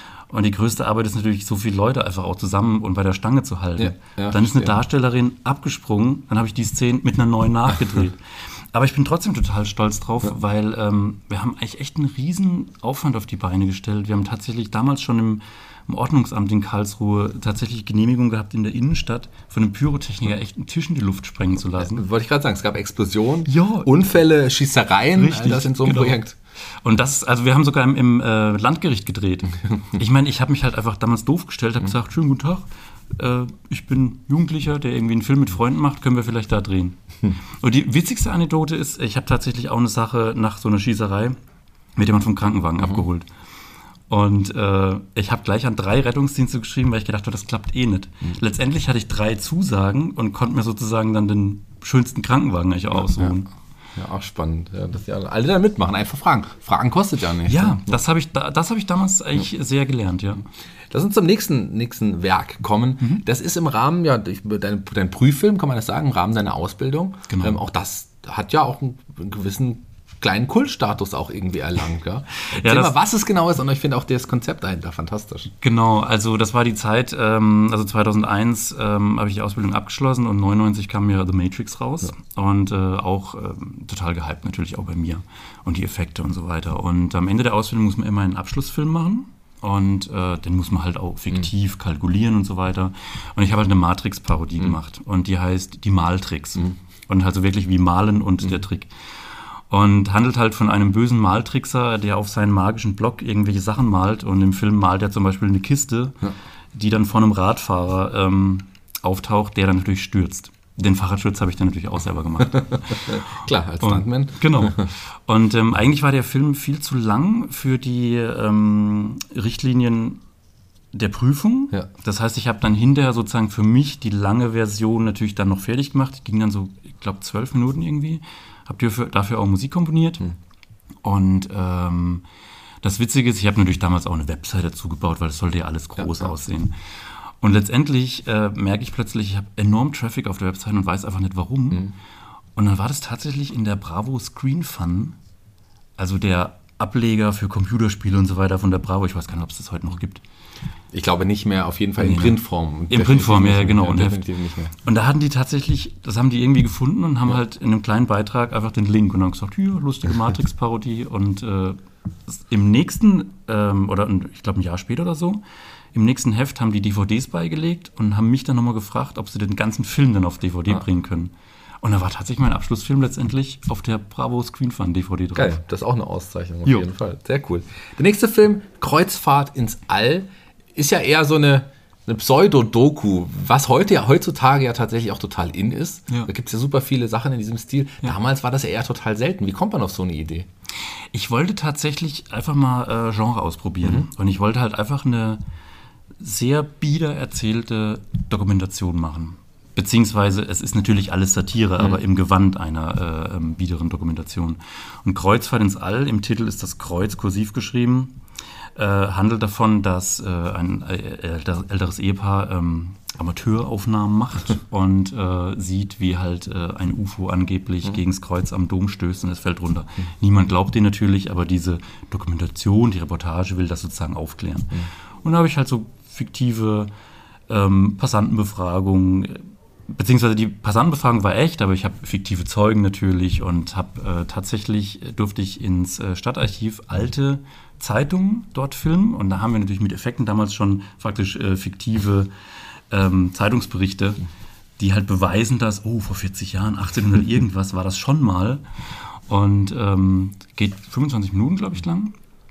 Und die größte Arbeit ist natürlich, so viele Leute einfach auch zusammen und bei der Stange zu halten. Ja, ja, dann ist eine. Darstellerin abgesprungen, dann habe ich die Szene mit einer neuen nachgedreht. Aber ich bin trotzdem total stolz drauf, weil ähm, wir haben eigentlich echt einen riesen Aufwand auf die Beine gestellt. Wir haben tatsächlich damals schon im, im Ordnungsamt in Karlsruhe tatsächlich Genehmigung gehabt, in der Innenstadt von einem Pyrotechniker echt einen Tisch in die Luft sprengen zu lassen. Wollte ich gerade sagen, es gab Explosionen, Ja. Unfälle, Schießereien, all das in so einem genau. Projekt. Und das, also wir haben sogar im, im äh, Landgericht gedreht. Ich meine, ich habe mich halt einfach damals doof gestellt, habe gesagt, schönen guten Tag, äh, ich bin Jugendlicher, der irgendwie einen Film mit Freunden macht, können wir vielleicht da drehen. Und die witzigste Anekdote ist, ich habe tatsächlich auch eine Sache nach so einer Schießerei mit jemand vom Krankenwagen abgeholt. Und äh, ich habe gleich an drei Rettungsdienste geschrieben, weil ich gedacht habe, das klappt eh nicht. Letztendlich hatte ich drei Zusagen und konnte mir sozusagen dann den schönsten Krankenwagen eigentlich aussuchen. Ja, auch spannend. Ja, dass die alle, alle da mitmachen. Einfach fragen. Fragen kostet ja nichts. Ja, ne? das habe ich, da, das hab ich damals eigentlich sehr gelernt, ja. Lass uns zum nächsten, nächsten Werk kommen. Mhm. Das ist im Rahmen, ja, dein, dein Prüffilm, kann man das sagen, im Rahmen deiner Ausbildung. Genau. Ähm, auch das hat ja auch einen gewissen kleinen Kultstatus auch irgendwie erlangt. Ja? Erzähl das- mal, was es genau ist und ich finde auch das Konzept dahinter fantastisch. Genau, also das war die Zeit, ähm, also 2001 ähm, habe ich die Ausbildung abgeschlossen und 99 kam mir The Matrix raus und äh, auch ähm, total gehypt natürlich auch bei mir und die Effekte und so weiter. Und am Ende der Ausbildung muss man immer einen Abschlussfilm machen und äh, den muss man halt auch fiktiv kalkulieren und so weiter. Und ich habe halt eine Matrix-Parodie gemacht und die heißt Die Maltricks und also wirklich wie Malen und der Trick. Und handelt halt von einem bösen Maltrickser, der auf seinen magischen Block irgendwelche Sachen malt. Und im Film malt er zum Beispiel eine Kiste, die dann von einem Radfahrer ähm, auftaucht, der dann natürlich stürzt. Den Fahrradschutz habe ich dann natürlich auch selber gemacht. Klar, als Stuntman. Genau. Und ähm, eigentlich war der Film viel zu lang für die ähm, Richtlinien der Prüfung. Ja. Das heißt, ich habe dann hinterher sozusagen für mich die lange Version natürlich dann noch fertig gemacht. Die ging dann so, ich glaube, zwölf Minuten irgendwie. Habe dafür, dafür auch Musik komponiert. Und ähm, das Witzige ist, ich habe natürlich damals auch eine Website dazu gebaut, weil es sollte ja alles groß ja. aussehen. Und letztendlich äh, merke ich plötzlich, ich habe enorm Traffic auf der Website und weiß einfach nicht warum. Mhm. Und dann war das tatsächlich in der Bravo Screen Fun, also der Ableger für Computerspiele und so weiter von der Bravo. Ich weiß gar nicht, ob es das heute noch gibt. Ich glaube nicht mehr, auf jeden Fall in Nee. Printform. In Printform, ja, genau. und. Und da hatten die tatsächlich, das haben die irgendwie gefunden und haben halt in einem kleinen Beitrag einfach den Link und dann gesagt, hier, lustige Matrix-Parodie. und äh, im nächsten, ähm, oder ich glaube ein Jahr später oder so, im nächsten Heft haben die DVDs beigelegt und haben mich dann nochmal gefragt, ob sie den ganzen Film dann auf DVD bringen können. Und da war tatsächlich mein Abschlussfilm letztendlich auf der Bravo Screen Fun DVD drauf. Geil, das ist auch eine Auszeichnung auf Jo. jeden Fall. Sehr cool. Der nächste Film, Kreuzfahrt ins All, ist ja eher so eine, eine Pseudo-Doku, was heute ja heutzutage ja tatsächlich auch total in ist. Ja. Da gibt es ja super viele Sachen in diesem Stil. Damals war das ja eher total selten. Wie kommt man auf so eine Idee? Ich wollte tatsächlich einfach mal äh, Genre ausprobieren. Und ich wollte halt einfach eine sehr bieder erzählte Dokumentation machen. Beziehungsweise es ist natürlich alles Satire, aber im Gewand einer äh, ähm, biederen Dokumentation. Und Kreuzfahrt ins All, im Titel ist das Kreuz kursiv geschrieben, äh, handelt davon, dass äh, ein äh, älter- älteres Ehepaar ähm, Amateuraufnahmen macht und äh, sieht, wie halt äh, ein UFO angeblich gegens Kreuz am Dom stößt und es fällt runter. Niemand glaubt den natürlich, aber diese Dokumentation, die Reportage will das sozusagen aufklären. Und da habe ich halt so fiktive ähm, Passantenbefragungen, äh, beziehungsweise die Passantenbefragung war echt, aber ich habe fiktive Zeugen natürlich und habe äh, tatsächlich durfte ich ins äh, Stadtarchiv alte Zeitungen dort filmen und da haben wir natürlich mit Effekten damals schon faktisch äh, fiktive ähm, Zeitungsberichte, die halt beweisen, dass, oh, vor 40 Jahren, 1800 irgendwas war das schon mal und ähm, geht 25 Minuten, glaube ich, lang